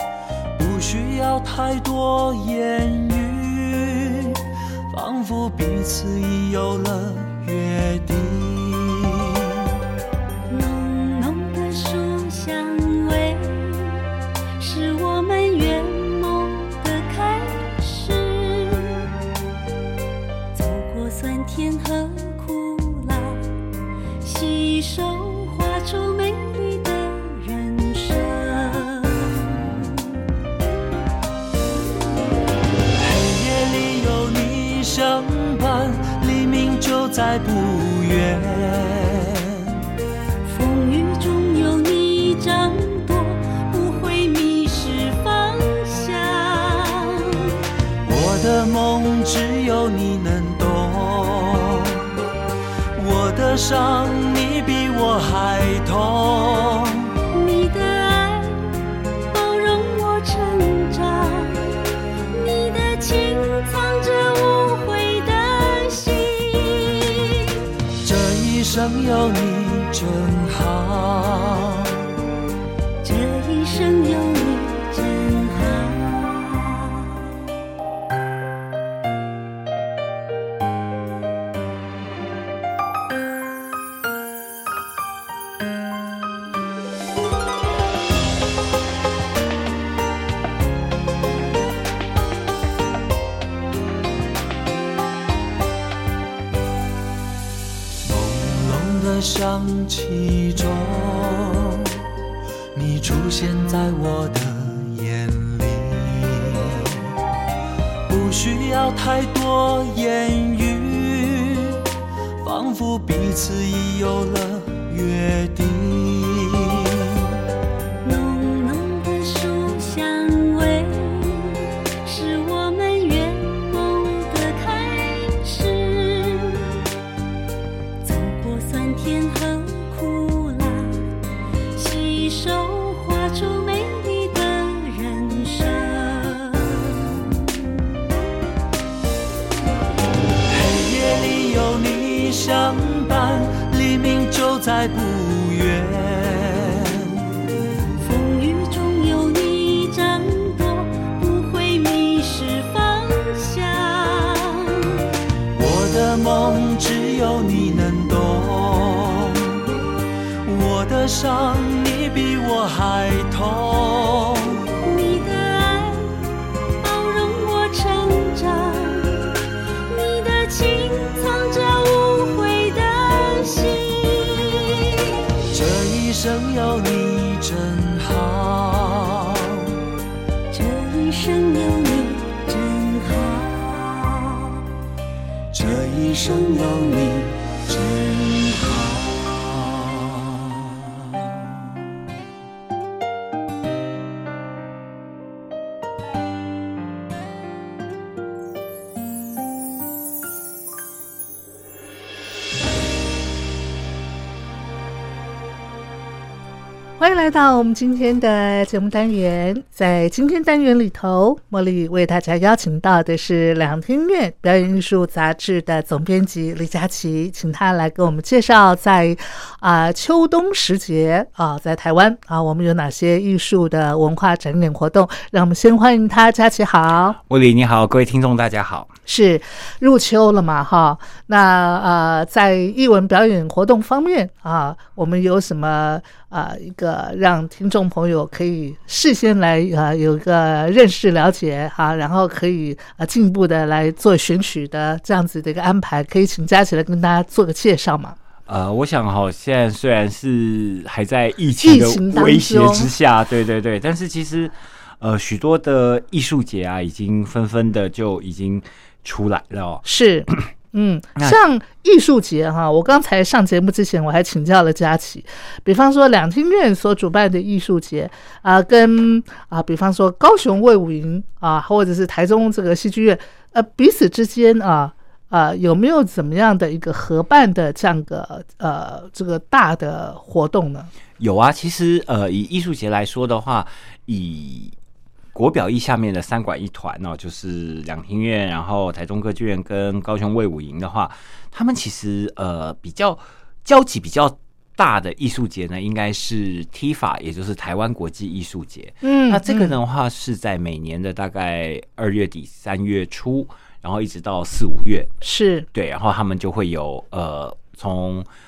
不需要太多言语，仿佛彼此已有了约定。浓浓的书香味，是我们圆梦的开始。走过酸甜和苦辣，携手画出美丽的人生。黑夜里有你相伴，黎明就在不远。风雨中有你掌舵，不会迷失方向。我的梦只有你能懂，我的伤你比我还痛。你的爱包容我成长，你的情藏着无悔的心。这一生有你真好，这一生有你真好。朦胧的想起中，你出现在我的眼里，不需要太多言语，仿佛彼此已有了约定。浓浓的书香味，是我们圆梦的开始。走过酸甜和苦辣，携手画出美丽的人生。黑夜里有你相伴，黎明就在不远。风雨中有你掌舵，不会迷失方向。我的梦只有你能懂，我的伤你比我还痛。你的爱包容我成长，你的情藏着无悔的心。这一生有你真好，这一生有你真好。这一生有你真好。欢迎来到我们今天的节目单元。在今天单元里头，茉莉为大家邀请到的是两厅院表演艺术杂志的总编辑李佳琪，请他来给我们介绍在啊、秋冬时节啊、在台湾啊、我们有哪些艺术的文化展演活动。让我们先欢迎他，佳琪好。莫里你好，各位听众大家好。是入秋了嘛，哈，那呃，在艺文表演活动方面啊，我们有什么呃一个让听众朋友可以事先来呃有一个认识了解哈、然后可以呃进一步的来做选取的这样子的一个安排，可以请佳琪来跟大家做个介绍嘛？呃，我想哈，现在虽然是还在疫情疫情的当威胁中之下，对对对，但是其实呃，许多的艺术节啊，已经纷纷的就已经出来了哦。 是。嗯，那像艺术节哈，我刚才上节目之前我还请教了佳琪，比方说两厅院所主办的艺术节啊、跟啊、比方说高雄卫武营啊、或者是台中这个戏剧院，呃，彼此之间啊啊、有没有怎么样的一个合办的这样个呃这个大的活动呢？有啊，其实呃，以艺术节来说的话，以国表艺下面的三馆一团哦，就是两厅院，然后台中歌剧院跟高雄卫武营的话，他们其实呃比较交集比较大的艺术节呢，应该是 TIFA，也就是台湾国际艺术节。嗯那啊这个的话是在每年的大概二月底三月初，然后一直到四五月，嗯是对，然后他们就会有呃，从